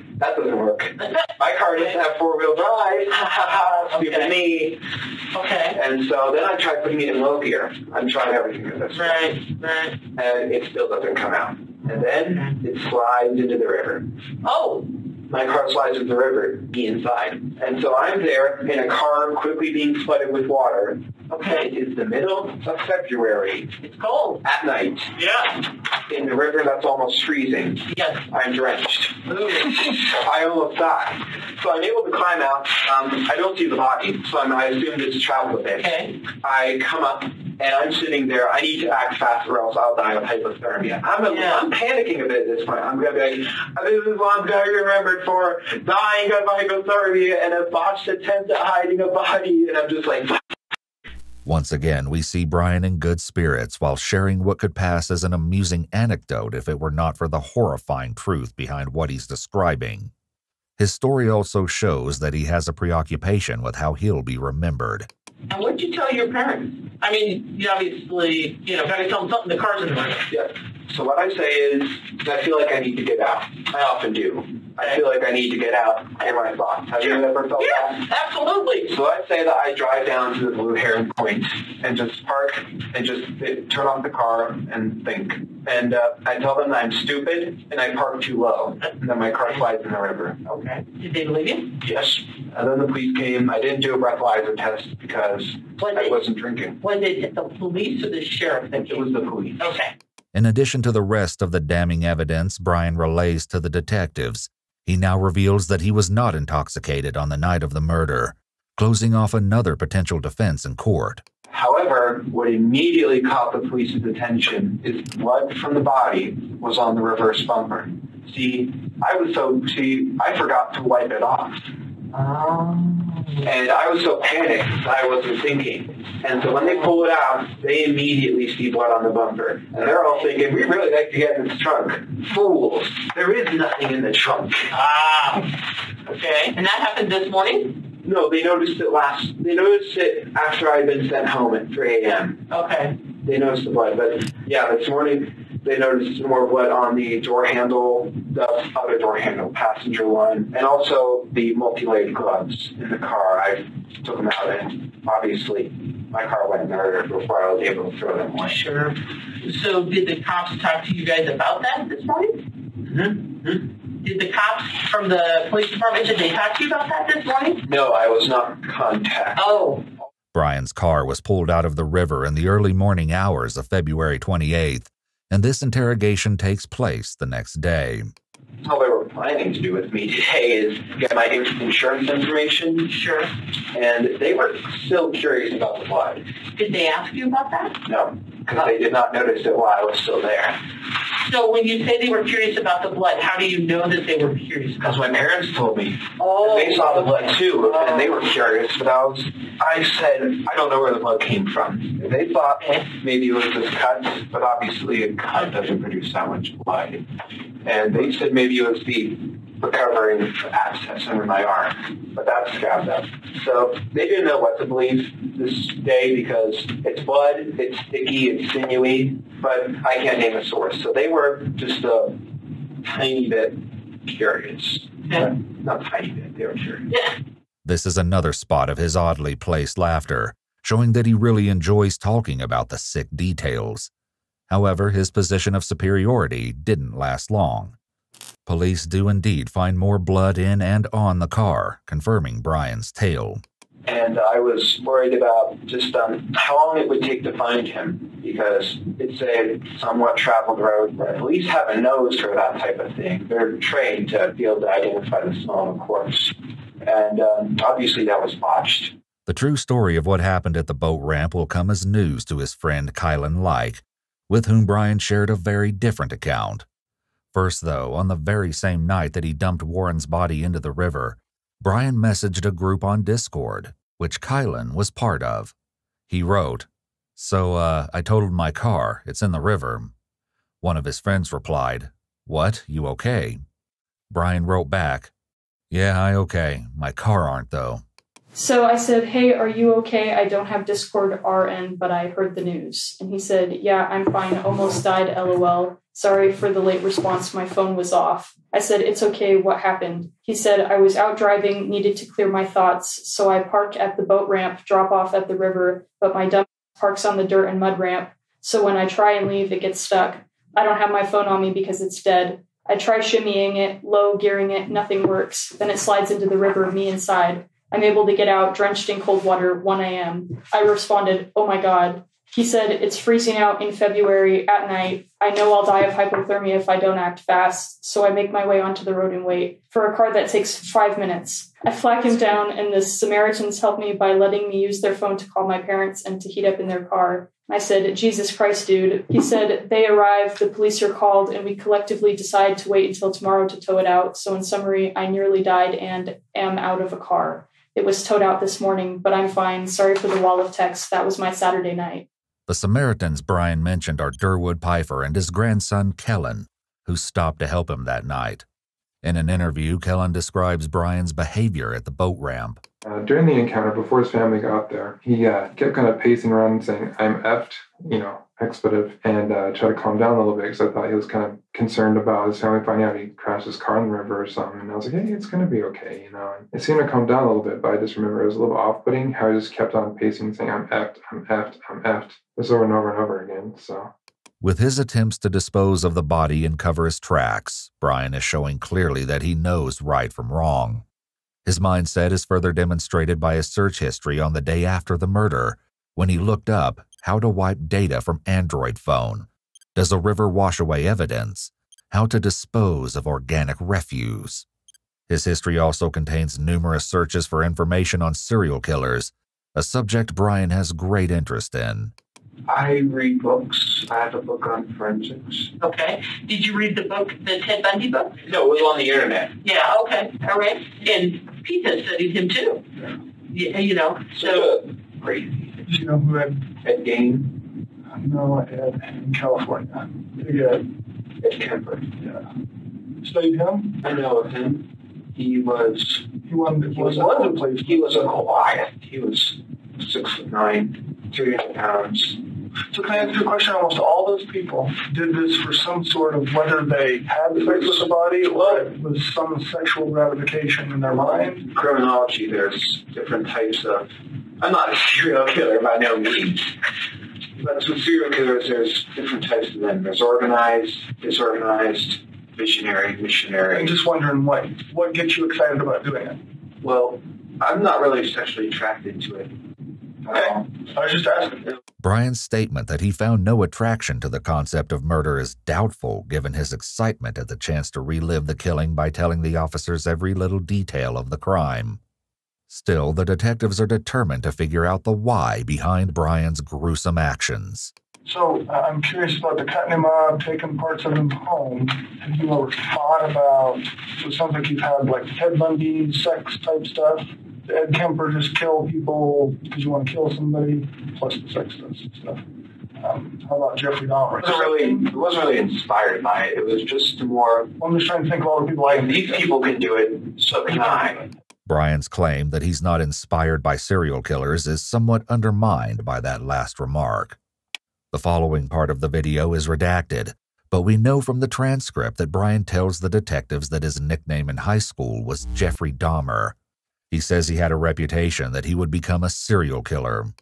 That doesn't work. My car doesn't have four-wheel drive. Stupid Okay. me. Okay. And so then I tried putting it in low gear. I'm trying everything with this. Right, right. And it still doesn't come out. And then it slides into the river. Oh, My car slides into the river, be inside. And so I'm there in a car quickly being flooded with water. Okay. It is the middle of February it's cold. at night Yeah. in the river that's almost freezing. Yes. I'm drenched. Ooh. I almost died. So I'm able to climb out. Um, I don't see the body, so I'm, I assumed it's a a bit. Okay. I come up and I'm sitting there. I need to act fast or else I'll die of hypothermia. I'm, a, Yeah. I'm panicking a bit at this point. I'm going to be like, this is what I'm going to be remembered for, dying of hypothermia and a botched attempt at hiding a body. And I'm just like, Once again, we see Brian in good spirits while sharing what could pass as an amusing anecdote if it were not for the horrifying truth behind what he's describing. His story also shows that he has a preoccupation with how he'll be remembered. And what'd you tell your parents? I mean, you obviously, you know, gotta tell them something. The car's in the yeah. So what I say is, I feel like I need to get out. I often do. I feel like I need to get out. Hear my thoughts. Have you ever felt that? Yes, absolutely. So I'd say that I drive down to the Blue Heron Point and just park and just sit- turn off the car and think. And uh, I tell them that I'm stupid and I park too low and then my car slides in the river. Okay. Did they believe you? Yes. And then the police came. I didn't do a breathalyzer test because When I did, wasn't drinking. when did the police or the sheriff think It was the police. Okay. In addition to the rest of the damning evidence Brian relays to the detectives, he now reveals that he was not intoxicated on the night of the murder, closing off another potential defense in court. However, what immediately caught the police's attention is blood from the body was on the reverse bumper. See, I was so, see, I forgot to wipe it off. Um, And I was so panicked I wasn't thinking. And so when they pull it out, they immediately see blood on the bumper. And they're all thinking, we'd really like to get in this trunk. Fools. There is nothing in the trunk. Ah. Okay. And that happened this morning? No, they noticed it last, they noticed it after I'd been sent home at 3 a.m. Okay. They noticed the blood. But yeah, this morning they noticed more blood on the door handle, the other door handle, passenger one, and also the multi-layered gloves in the car. I took them out and obviously my car went in there before I was able to throw them away. Sure. So did the cops talk to you guys about that this morning? Mm-hmm. Did the cops from the police department, did they talk to you about that this morning? No, I was not contacted. Oh. Brian's car was pulled out of the river in the early morning hours of February 28th, and this interrogation takes place the next day. All they were planning to do with me today is get my insurance information. Sure. And they were still curious about the blood. Did they ask you about that? No, because they did not notice it while I was still there. So when you say they were curious about the blood, how do you know that they were curious about Because my parents told me. Oh. They saw the blood too, and oh. they were curious, but I was, I said, I don't know where the blood came from. They thought maybe it was this cut, but obviously a cut doesn't produce that much blood. And they said maybe it was the recovering abscess under my arm, but that's scabbed up. So they didn't know what to believe this day because it's blood, it's sticky, it's sinewy, but I can't name a source. So they were just a tiny bit curious. Yeah. Not tiny bit, they were curious. Yeah. This is another spot of his oddly placed laughter, showing that he really enjoys talking about the sick details. However, his position of superiority didn't last long. Police do indeed find more blood in and on the car, confirming Brian's tale. And I was worried about just um, how long it would take to find him because it's a somewhat traveled road. Police have a nose for that type of thing. They're trained to be able to identify the smell of a corpse. And um, obviously that was botched. The true story of what happened at the boat ramp will come as news to his friend Kylan Like, with whom Brian shared a very different account. First, though, on the very same night that he dumped Warren's body into the river, Brian messaged a group on Discord, which Kylan was part of. He wrote, So, uh, I totaled my car. It's in the river. One of his friends replied, What? You okay? Brian wrote back, Yeah, I okay. My car aren't, though. So I said, Hey, are you okay? I don't have Discord RN, but I heard the news. And he said, Yeah, I'm fine. Almost died, lol. Sorry for the late response. My phone was off. I said, It's okay. What happened? He said, I was out driving, needed to clear my thoughts. So I park at the boat ramp, drop off at the river, but my dump parks on the dirt and mud ramp. So when I try and leave, it gets stuck. I don't have my phone on me because it's dead. I try shimmying it, low gearing it, nothing works. Then it slides into the river, me inside. I'm able to get out, drenched in cold water, 1 a.m. I responded, Oh my God. He said, It's freezing out in February at night. I know I'll die of hypothermia if I don't act fast, so I make my way onto the road and wait for a car that takes five minutes. I flag him down, and the Samaritans help me by letting me use their phone to call my parents and to heat up in their car. I said, Jesus Christ, dude. He said, they arrive, the police are called, and we collectively decide to wait until tomorrow to tow it out. So, in summary, I nearly died and am out of a car. It was towed out this morning, but I'm fine. Sorry for the wall of text. That was my Saturday night. The Samaritans Brian mentioned are Durwood Pfeiffer and his grandson Kellen, who stopped to help him that night. In an interview, Kellen describes Brian's behavior at the boat ramp. Uh, during the encounter, before his family got there, he uh, kept kind of pacing around saying, I'm effed, you know, expletive, and uh, try to calm down a little bit because I thought he was kind of concerned about his family finding out he crashed his car in the river or something. And I was like, hey, it's going to be okay, you know. And it seemed to calm down a little bit, but I just remember it was a little off putting how he just kept on pacing, saying, I'm effed, I'm effed, I'm effed, this over and over and over again. So. With his attempts to dispose of the body and cover his tracks, Brian is showing clearly that he knows right from wrong. His mindset is further demonstrated by his search history on the day after the murder, when he looked up how to wipe data from Android phone. Does a river wash away evidence? How to dispose of organic refuse. His history also contains numerous searches for information on serial killers, a subject Brian has great interest in. I read books. I have a book on forensics. Okay. Did you read the book, the Ted Bundy book? No, it was on the internet. Yeah, okay. All right. And Pete has studied him too. Yeah, you know, so. Crazy. Do you know who Ed? Ed Gein? No, Ed in California. Big Ed. Kemper. Yeah. Studied him? I know of him. He was. He wanted. He was one a, of the place. He was a Goliath. He was six foot nine, three hundred pounds. So can I ask you a question? Almost all those people did this for some sort of whether they had sex with the body or it was some sexual gratification in their mind. Criminology, there's different types of. I'm not a serial killer by no means. But with serial killers, there's different types of them. There's organized, disorganized, visionary, missionary. I'm just wondering what what gets you excited about doing it. Well, I'm not really sexually attracted to it. Okay. I was just asking. Brian's statement that he found no attraction to the concept of murder is doubtful given his excitement at the chance to relive the killing by telling the officers every little detail of the crime. Still, the detectives are determined to figure out the why behind Brian's gruesome actions. So uh, I'm curious about the cutting him up, taking parts of him home. Have you ever thought about? So it sounds like you've had like Ted Bundy sex type stuff. Ed Kemper just kill people because you want to kill somebody, plus the sex stuff. Um, how about Jeffrey Dahmer? It wasn't really, it wasn't really inspired by it. It was just more. I'm just trying to think of all the people like these people can do it, so can I. Brian's claim that he's not inspired by serial killers is somewhat undermined by that last remark. The following part of the video is redacted, but we know from the transcript that Brian tells the detectives that his nickname in high school was Jeffrey Dahmer. He says he had a reputation that he would become a serial killer.